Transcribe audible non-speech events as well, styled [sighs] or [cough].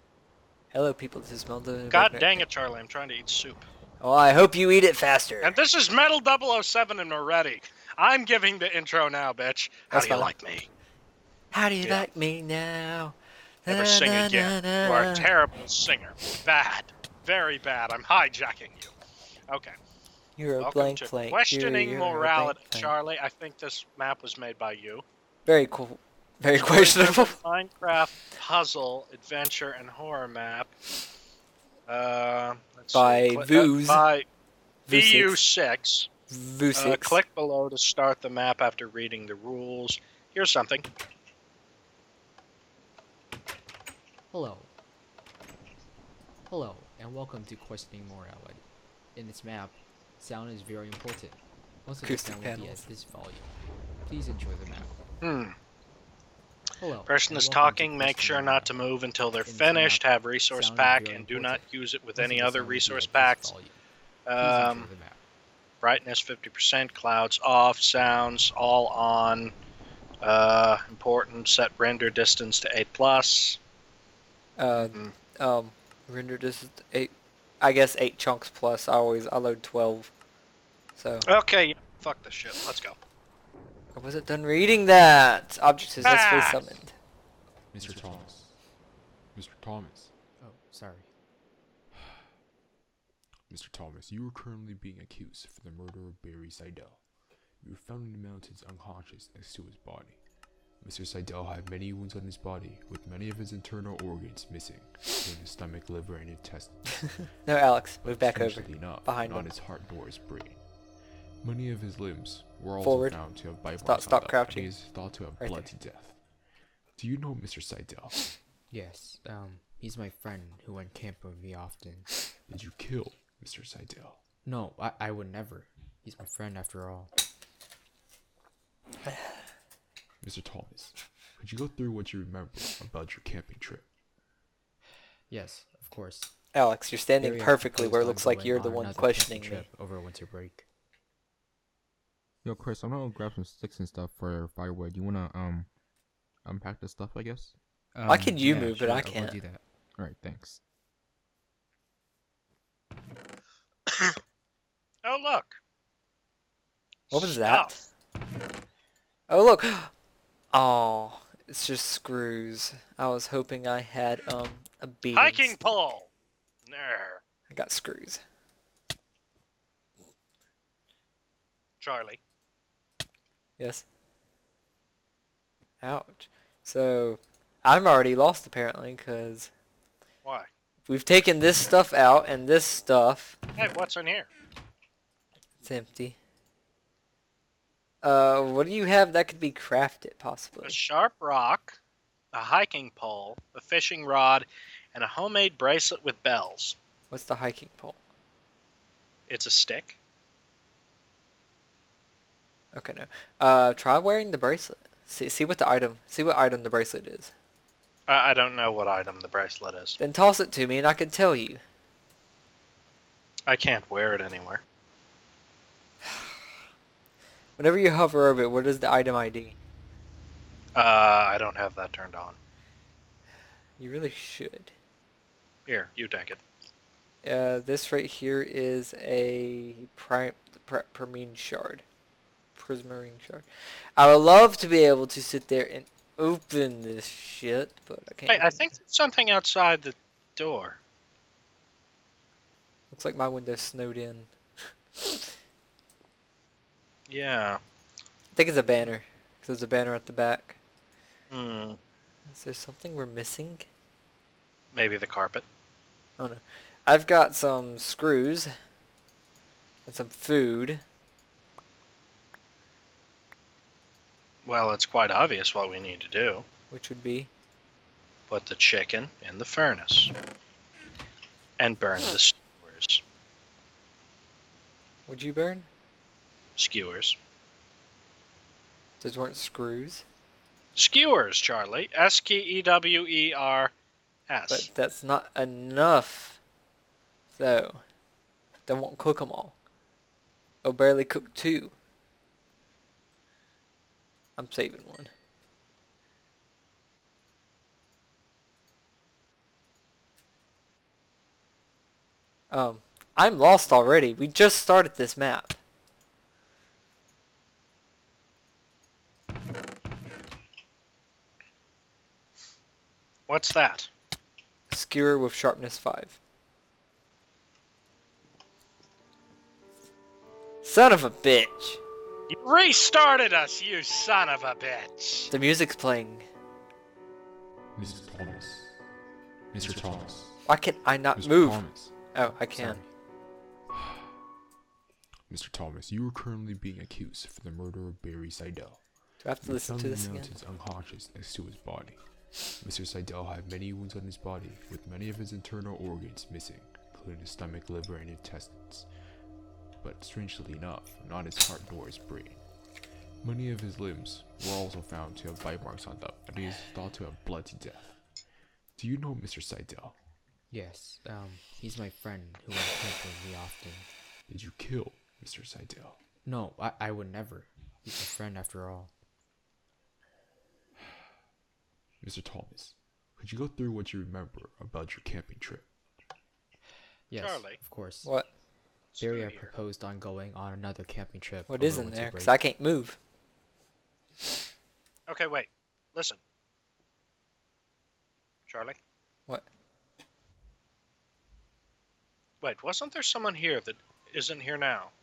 Hello, people. This is Melda. God dang it, Charlie. I'm trying to eat soup. Oh, I hope you eat it faster. And this is Metol 007 and Moretti. I'm giving the intro now, bitch. How That's do you like me? How do you Yeah. like me now? Never Na, sing na, again. na, You are a terrible singer. Bad. Very bad. I'm hijacking you. Okay. You're a Welcome blank to blank. Questioning you're, you're Morality. Charlie, I think this map was made by you. Very cool. Very questionable. Minecraft puzzle, adventure, and horror map. Uh, By see. Cli- by VU6. Vu6. Uh, click below to start the map after reading the rules. Here's something. Hello. Hello, and welcome to Questioning Morality. In this map, sound is very important. Most of the sound will be panels. at this volume. Please enjoy the map. Hmm. Hello. Person is talking. Make sure not to move until they're finished. Have resource pack and do not use it with any other sound will be resource packs. volume. Please enjoy Um, brightness 50%, clouds off, sounds all on. Uh, important. Set render distance to 8 plus. Uh, Mm. um, render distance eight. I guess eight chunks plus. I always I load twelve. So Okay, fuck this shit. Let's go. I wasn't done reading that. Object successfully Ah! summoned. Mr. Thomas. Mr. Thomas. Oh, sorry. [sighs] Mr. Thomas, you are currently being accused for the murder of Barry Seidel. You were found in the mountains unconscious next to his body. Mr. Seidel had many wounds on his body, with many of his internal organs missing, including his stomach, liver, and intestines. [laughs] No, Alex, move back over. Strangely enough, Behind not him. his heart nor his brain. Many of his limbs were also Forward. found to have bite Stop- marks stop on them, crouching. and he is thought to have Right bled there. to death. Do you know Mr. Seidel? Yes, um, he's my friend who went camping with me often. Did you kill Mr. Seidel? No, I, I would never. He's my friend after all. Mr. Thomas, could you go through what you remember about your camping trip? Yes, of course. Alex, you're standing Very perfectly close where it on looks like going you're the on one another questioning camping me. trip over winter break. Yo, Chris, I'm gonna grab some sticks and stuff for firewood. You wanna um unpack the stuff, I guess. Why can you yeah, move, but sure, I I'll can't? do that. All right, thanks. [coughs] Oh, look. What was that? Oh look. [gasps] Oh, it's just screws. I was hoping I had um a beating. Hiking pole. There. I got screws. Charlie. Yes. Ouch. So, I'm already lost apparently because Why? we've taken this stuff out and this stuff. Hey, what's in here? It's empty. Uh, what do you have that could be crafted possibly? A sharp rock, a hiking pole, a fishing rod, and a homemade bracelet with bells. What's the hiking pole? It's a stick. Okay, no. Uh, try wearing the bracelet. See, see what the item. See what item the bracelet is. I, I don't know what item the bracelet is. Then toss it to me and I can tell you. I can't wear it anywhere. [sighs] Whenever you hover over it, what is the item ID? Uh, I don't have that turned on. You really should. Here, you take it. Uh, this right here is a prime pr- Permine shard. Prismarine shard. I would love to be able to sit there and open this shit, but I can't. Hey, I think there's something outside the door. Looks like my window's snowed in. Yeah. I think it's a banner. Cause there's a banner at the back. Hmm. Is there something we're missing? Maybe the carpet. Oh no. I've got some screws and some food. Well, it's quite obvious what we need to do. Which would be Put the chicken in the furnace. And burn the skewers. would you burn? Skewers. Those weren't screws. Skewers, Charlie. S K E W E R S. But that's not enough. So, they won't cook them all. I'll barely cook two. I'm saving one. Um, I'm lost already. We just started this map. What's that? Skewer with sharpness 5. Son of a bitch! You restarted us, you son of a bitch. The music's playing. Mr. Thomas. Mr. Thomas. Why can't I not Mr. move? Thomas. Oh, I can. [sighs] Mr. Thomas, you are currently being accused for the murder of Barry Seidel. Do I have to You listen to in the this again? mountains unconscious next to his body. Mr. Seidel had many wounds on his body, with many of his internal organs missing, including his stomach, liver, and intestines. But strangely enough, not his heart nor his brain. Many of his limbs were also found to have bite marks on them, and he is thought to have bled to death. Do you know Mr. Seidel? Yes, um, he's my friend who went camping with me often. Did you kill Mr. Seidel? No, I, I would never. He's a friend after all. Mr. Thomas, could you go through what you remember about your camping trip? Yes, Charlie. of course. What? Barry Screw had here. proposed on going on another camping trip. What over is in there? Because. I can't move. Okay, wait. Listen. Charlie? What? Wait, wasn't there someone here that isn't here now?